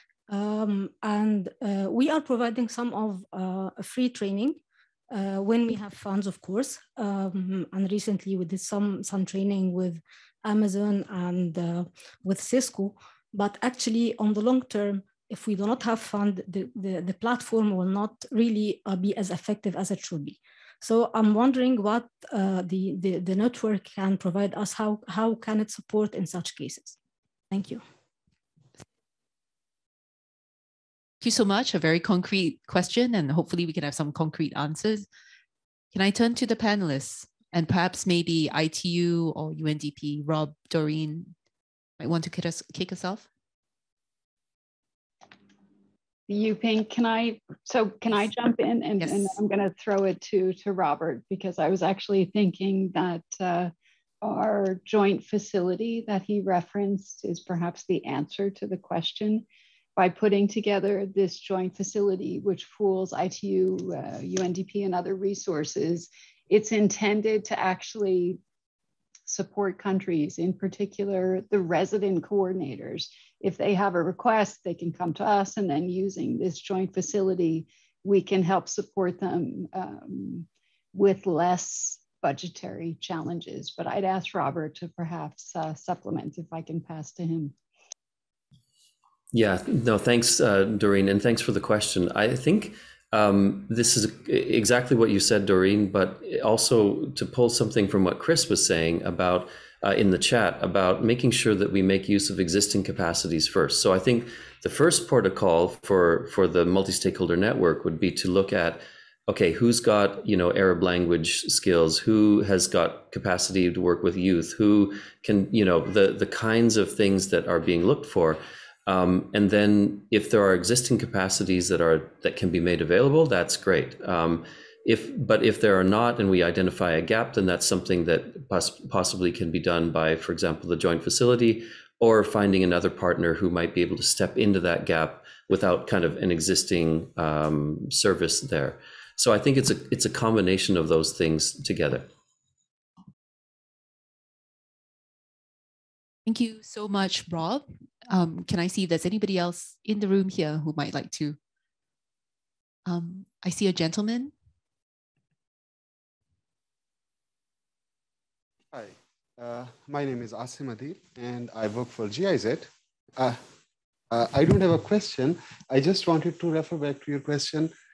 Um, and uh, we are providing some of uh, free training uh, when we have funds, of course. Um, and recently we did some, some training with Amazon and uh, with Cisco. But actually, on the long term, if we do not have fund, the, the, the platform will not really uh, be as effective as it should be. So I'm wondering what uh, the, the, the network can provide us, how, how can it support in such cases? Thank you. Thank you so much. A very concrete question, and hopefully we can have some concrete answers. Can I turn to the panelists and perhaps maybe ITU or UNDP, Rob, Doreen, might want to kick us, kick us off? You Yuping, can I, so can I jump in and, yes. and I'm going to throw it to, to Robert because I was actually thinking that uh, our joint facility that he referenced is perhaps the answer to the question by putting together this joint facility, which pools ITU, uh, UNDP, and other resources, it's intended to actually support countries, in particular the resident coordinators. If they have a request, they can come to us, and then using this joint facility, we can help support them um, with less budgetary challenges. But I'd ask Robert to perhaps uh, supplement if I can pass to him. Yeah, no, thanks, uh, Doreen, and thanks for the question. I think um, this is exactly what you said, Doreen, but also to pull something from what Chris was saying about uh, in the chat about making sure that we make use of existing capacities first. So I think the first protocol for for the multi-stakeholder network would be to look at okay who's got you know arab language skills? Who has got capacity to work with youth? Who can you know the the kinds of things that are being looked for um, and then if there are existing capacities that are that can be made available that's great. Um, if but if there are not and we identify a gap then that's something that poss- possibly can be done by for example the joint facility or finding another partner who might be able to step into that gap without kind of an existing um, service there. So i think it's a it's a combination of those things together. Thank you so much, Rob. Um, can I see if there's anybody else in the room here who might like to? Um, I see a gentleman. Hi, uh, my name is Asim Adil and I work for GIZ. Uh, uh, I don't have a question. I just wanted to refer back to your question